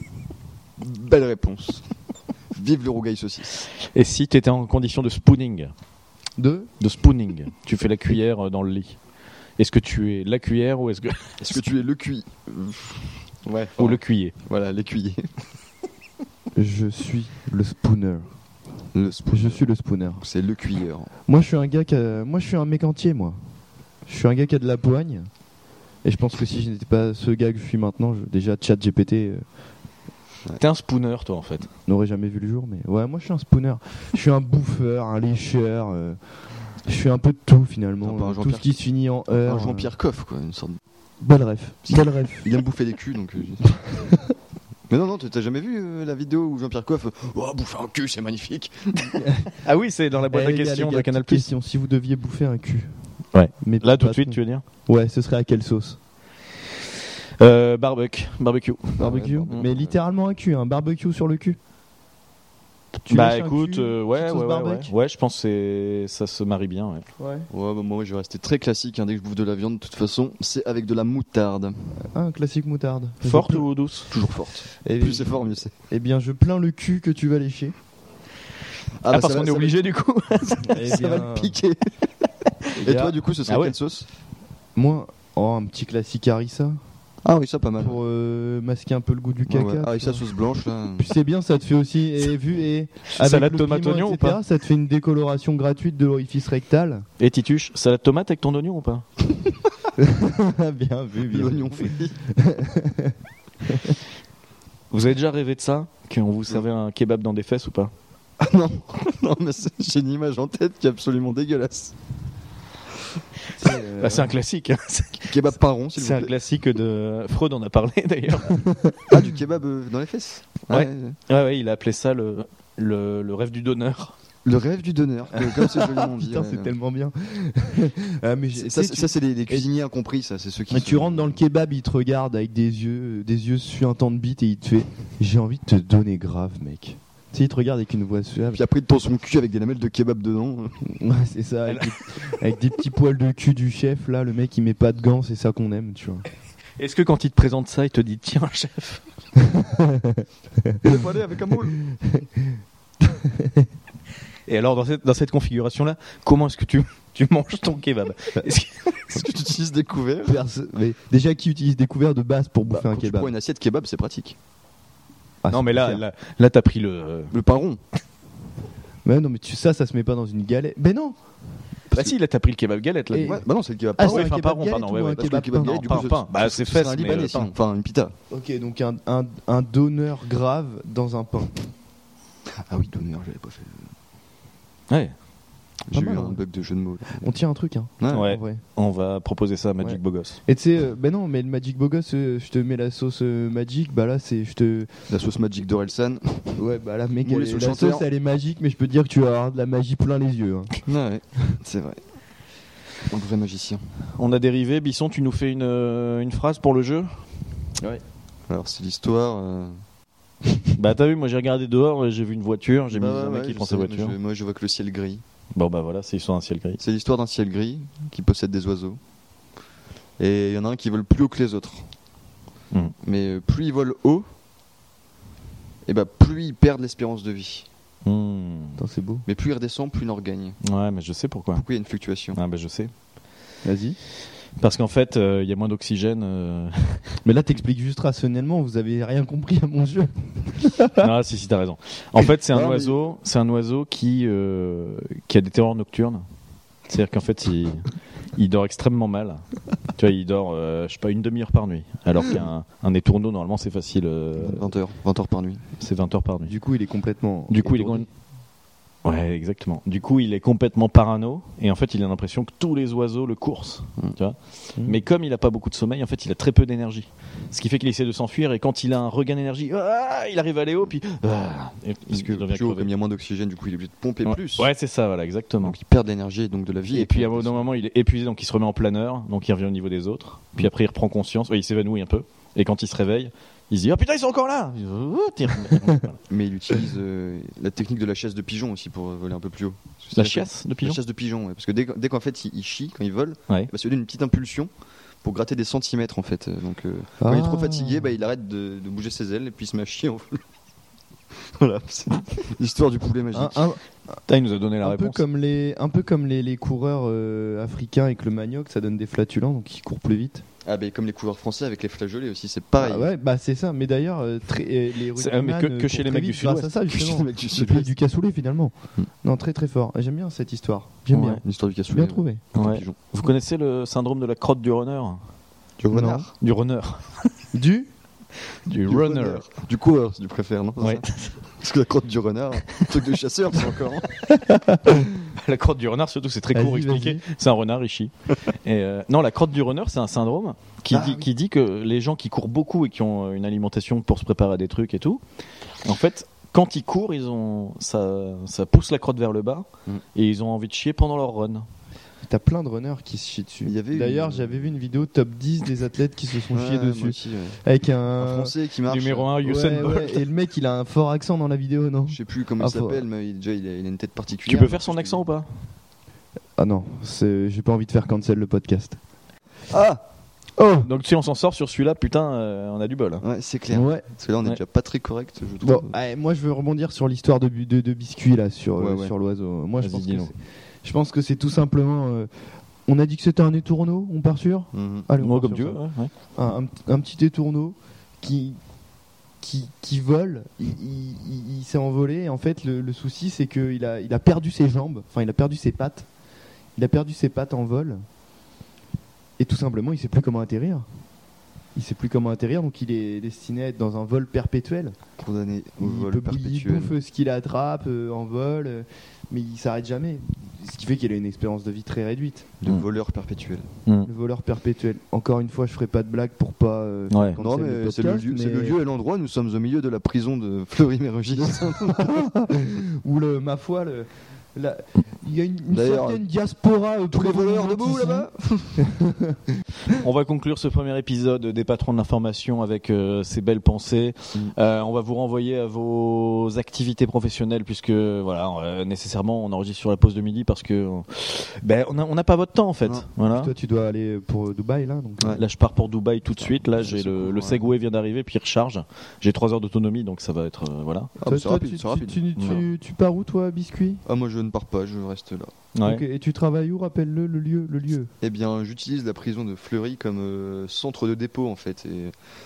Belle réponse. Vive le rougail saucisse. Et si tu étais en condition de spooning, Deux de spooning, tu fais la cuillère euh, dans le lit. Est-ce que tu es la cuillère ou est-ce que Est-ce que tu es le cuit Ouais. ou le cuiller Voilà, l'écuyer. Je suis le spooner. Le spou- Je suis le spooner. C'est le cuilleur. Moi, je suis un gars qui a- Moi, je suis un mec entier, moi. Je suis un gars qui a de la poigne. Et je pense que si je n'étais pas ce gars que je suis maintenant, je- déjà, chat GPT euh, T'es un spooner toi en fait. n'aurait jamais vu le jour. Mais ouais, moi, je suis un spooner. Je suis un bouffeur, un lécheur. euh, Je suis un peu de tout, finalement. Un peu un Euh, tout Jean-Pierre- ce qui se finit en Un Euh. heure. Jean-Pierre Coff, quoi. Une sorte de- euh, Belle ref. Belle ref. Il aime bouffer des culs, donc. euh, Mais non, non, t'as jamais vu euh, la vidéo où Jean-Pierre Coff. euh, Oh, bouffer un cul, c'est magnifique. Ah oui, c'est dans la boîte Eh, à les gars, questions les gars, de Canal+. petite question, si vous deviez bouffer un cul. Ouais. Mais Là tout pas de suite, trop. tu veux dire Ouais, ce serait à quelle sauce euh, Barbecue, barbecue. Barbecue Ah ouais, bon, Mais euh, littéralement un cul, un barbecue sur le cul. Tu bah lâches un écoute, cul, euh, ouais, petite ouais, sauce ouais, ouais, barbecue. Ouais, je pense que c'est- ça se marie bien. ouais. Ouais. Ouais, bah, moi, je vais rester très classique. hein, dès que je bouffe de la viande, de toute façon, c'est avec de la moutarde. Ah, un classique moutarde. Forte ou douce Toujours forte. eh, Plus c'est fort, mieux c'est. eh bien, je plains le cul que tu vas lécher. Ah, bah, parce ça va- qu'on est ça va- obligé du coup. Eh Ah, bah, Ça va bien, le piquer. les Et gars, toi, du coup, ce serait Ah ouais. quelle sauce Moi, oh, un petit classique harissa. Ah oui, ça pas mal. pour euh, masquer un peu le goût du Ouais, caca. ouais. Ah, et tu ça, vois. sauce blanche, là. Puis c'est bien, ça te fait aussi et vu et avec Salade le tomate piment, oignon ou etc., pas Ça te fait une décoloration gratuite de l'orifice rectal. Et Tituche, salade tomate avec ton oignon ou pas bien vu, bien. vu. L'oignon frit. Vous avez déjà rêvé de ça Qu'on vous servait un kebab dans des fesses ou pas Ah non, non, mais c'est- j'ai une image en tête qui est absolument dégueulasse. Bah, C'est un classique. hein. C'est- Kebab pain rond, s'il C'est vous un plaît. classique de. Freud en a parlé d'ailleurs. Ah, du kebab euh, dans les fesses. Ah, Ouais. Ouais, ouais, il a appelé ça le, le, le rêve du donneur. Le rêve du donneur, euh, comme c'est joliment dit. Putain, ouais. c'est tellement bien. Ah, mais j'ai- Ça, tu sais, c'est- ça, c'est les, les cuisiniers incompris, ça. C'est ceux qui. Mais se- tu rentres dans le kebab, il te regarde avec des yeux, des yeux suintants de bite et il te fait J'ai envie de te donner grave, mec. Tu sais, il te regarde avec une voix suave. Puis après, il tend son cul avec des lamelles de kebab dedans. Ouais, c'est ça, avec des, avec des petits poils de cul du chef, là, le mec il met pas de gants, c'est ça qu'on aime, tu vois. Est-ce que quand il te présente ça, il te dit tiens, chef Le palais avec un moule. Et alors, dans cette, dans cette configuration-là, comment est-ce que tu, tu manges ton kebab Est-ce que- Est-ce que tu utilises des couverts Perso- mais déjà, qui utilise des couverts de base pour Bah, bouffer Bah, un Quand tu kebab prends une assiette kebab, c'est pratique. Ah, Non, c'est mais là, clair. là, là t'as pris le. Le pain rond. Ouais, non, mais tu, ça, ça se met pas dans une galette. Mais non Bah, si, là, t'as pris le kebab galette. Là, Et- du coup. Ouais, bah non, c'est le kebab Ah, Ah, pain c'est ouais, rond. un enfin, kebab pardon, galette pardon, ou ouais, un ouais. Parce que le kebab kebab pain galette, du Pain, coup, ce- pain. ce- Bah, ce c'est serait fesses, un mais, libanais, euh, sinon. pain. Enfin, une pita. Ok, donc un, un, un donneur grave dans un pain. Ah oui, donneur, j'avais pas fait. Ouais. J'ai eu mal, un ouais. bug de jeu de mots. là. On tient un truc, hein. Ouais. Ouais. en vrai. On va proposer ça à Magic Ouais. Bogos. Et tu sais, euh, ben non, mais le Magic Bogos, euh, je te mets la sauce euh, Magic, bah là, c'est. Je te. La sauce magique d'Orelsan. Ouais, bah là, mec, Moulé elle- sous le la chanteur. sauce, elle est magique, mais je peux te dire que tu vas avoir de la magie plein les yeux. hein. Ouais, c'est vrai. Un vrai magicien. On a dérivé. Bisson, tu nous fais une, euh, une phrase pour le jeu Alors, c'est l'histoire. euh, Bah, t'as vu, moi, j'ai regardé dehors, euh, j'ai vu une voiture, j'ai bah mis ouais, un mec ouais, qui je prend sais, sa voiture. mais je- moi, je vois que le ciel gris. Bon, bah voilà, c'est sur un ciel gris. C'est l'histoire d'un ciel gris qui possède des oiseaux. Et il y en a un qui vole plus haut que les autres. Hmm. Mais euh, plus ils volent haut, et bah plus ils perdent l'espérance de vie. Hmm. Putain, c'est beau. Mais plus ils redescendent, plus ils en regagnent. Ouais, mais je sais pourquoi. Pourquoi il y a une fluctuation Ah, bah, je sais. Vas-y. Parce qu'en fait, euh, il y a moins d'oxygène. euh. Mais là, t'expliques juste rationnellement, vous avez rien compris à mon jeu. ah, si, si, t'as raison. En fait, c'est un, Non, mais- oiseau, c'est un oiseau qui, euh, qui a des terreurs nocturnes. C'est-à-dire qu'en fait, il, il dort extrêmement mal. Tu vois, il dort, euh, je sais pas, une demi-heure par nuit. Alors qu'un un étourneau, normalement, c'est facile. euh, 20 heures, 20 heures par nuit. c'est 20 heures par nuit. Du coup, il est complètement. Du coup, il est étourdi. con- Ouais, exactement. Du coup, il est complètement parano et en fait, il a l'impression que tous les oiseaux le coursent. Mm. tu vois. Mm. Mais comme il n'a pas beaucoup de sommeil, en fait, il a très peu d'énergie. Ce qui fait qu'il essaie de s'enfuir et quand il a un regain d'énergie, ah, il arrive à aller haut, puis. ah, et Parce il que devient plus haut, crevé. comme il y a moins d'oxygène, du coup, il est obligé de pomper Ouais. plus. Ouais, c'est ça, voilà, exactement. Donc il perd de l'énergie et donc de la vie. Et puis à un moment, moment, il est épuisé, donc il se remet en planeur, donc il revient au niveau des autres. Mm. Puis après, il reprend conscience, ouais, il s'évanouit un peu. Et quand il se réveille, il se dit Oh putain, ils sont encore là Oh, t'es- Mais il utilise euh, la technique de la chasse de pigeon aussi pour euh, voler un peu plus haut. Parce que La c'est- chasse de La pigeon chasse de pigeon, ouais. parce que dès, que- dès qu'en fait il, il chie, quand bah, il vole, Ouais. il va se donner une petite impulsion pour gratter des centimètres en fait. Euh, Donc euh, quand il est trop Ah. fatigué, bah, il arrête de, de bouger ses ailes et puis il se met à chier en fait. voilà, c'est l'histoire du poulet magique. Ah. Un- Ah. un- Putain, il nous a donné la un peu réponse. comme les, un peu comme les, les coureurs euh, africains avec le manioc, ça donne des flatulents, donc ils courent plus vite. Ah, bah, comme les coureurs français avec les flageolets aussi, c'est pareil. Ah ouais, bah c'est ça. Mais d'ailleurs, euh, très- euh, les C'est- ah, mais rugbyman, que- euh, que courent chez les très mecs du vite grâce Sud-Ouest. à ça, Que chez justement. les mecs du Le Sud-Ouest. pays du cassoulet finalement. Hmm. Non, très très fort. J'aime bien cette histoire. J'aime Ouais, bien. L'histoire du cassoulet. Bien ouais. trouvé. Un Ouais. pigeon. Vous connaissez le syndrome de la crotte du runner Du Non. renard. Du runner. Du Du, Du runner. renard. Du coureur, si tu préfères, non Ouais. Parce que la crotte du renard, truc de chasseur, c'est encore. hein. la crotte du renard, surtout, c'est très Vas-y, court expliqué. C'est un renard, il chie. Et euh, non, la crotte du runner, c'est un syndrome qui, Ah, dit, oui. qui dit que les gens qui courent beaucoup et qui ont euh, une alimentation pour se préparer à des trucs et tout, en fait, quand ils courent, ils ont, ça, ça pousse la crotte vers le bas Mm. et ils ont envie de chier pendans leur run. T'as plein de runners qui se chient dessus. Il y avait une- D'ailleurs, j'avais vu une vidéo top 10 des athlètes qui se sont Ouais, chiés moi dessus. aussi, ouais. Avec Un un. français qui marche. Numéro 1, Ouais, Usain ouais, Bolt. Et le mec, il a un fort accent dans la vidéo, non Je sais plus comment Ah, il faut- s'appelle, mais il- déjà il a, il a une tête Tu particulière. peux faire son accent ou pas Ah non, c'est- j'ai pas envie de faire cancel le podcast. Ah Oh Donc si on s'en sort sur celui-là, putain, euh, on a du bol. hein. Ouais, c'est clair. Ouais. Parce que là on est Ouais. déjà pas très correct, je trouve. Bon, allez, moi je veux rebondir sur l'histoire de, bu- de, de biscuit là, sur, euh, Ouais, ouais. sur l'oiseau. Moi je Vas-y, pense, que dis-nous. c'est- je pense que c'est tout simplement euh, On a dit que c'était un étourneau, on part sur Mhm. Allez, on Moi, part comme sur tu ça. veux. ouais, ouais. un, un- un petit étourneau qui, qui, qui vole, il, il- il- il s'est envolé. Et en fait, le, le souci, c'est qu'il a, il a perdu ses jambes, enfin, il a perdu ses pattes. Il a perdu ses pattes en vol. Et tout simplement, il sait plus comment atterrir. Il sait plus comment atterrir, donc il est destiné à être dans un vol perpétuel. Condamné au il, vol peut- il perpétuel. bouffe ce qu'il attrape euh, en vol, euh, mais il s'arrête jamais. Ce qui fait qu'il a une expérience de vie très réduite. De Mm. voleur perpétuel. Le voleur perpétuel. Encore une fois, je ferai pas de blague pour pas. euh, Ouais. quand Non, c'est le mais c'est le, podcast, lieu- c'est le mais- lieu et l'endroit. Nous sommes au milieu de la prison de Fleury-Mérogis. Ou le, ma foi, le, la- il y a une, une D'ailleurs, certaine diaspora. euh, Tous les voleurs debout prédominante ici. là-bas On va conclure ce premier épisode des patrons de l'information avec euh, ces belles pensées. Mm. Euh, on va vous renvoyer à vos activités professionnelles puisque voilà euh, nécessairement on enregistre sur la pause de midi parce que euh, ben, on a- on n'a pas votre temps en fait. Non. Voilà. Toi, tu dois aller pour Dubaï là. Donc, Hein euh, Ouais. Là, je pars pour Dubaï tout de suite. Là, ça, j'ai c'est le, cool, le ouais. Segway vient d'arriver, puis il recharge. J'ai 3 heures d'autonomie, donc ça va être euh, voilà. Ah, Toi- bah, c'est toi, rapide, tu, c'est tu- rapide. tu- tu- Voilà. tu pars où toi, biscuit Ah, moi je ne pars pas, je reste là. Ouais. Ok, Et tu travailles où Rappelle-le le lieu, le lieu. Eh bien, j'utilise la prison de Fleury comme euh, centre de dépôt en fait. Et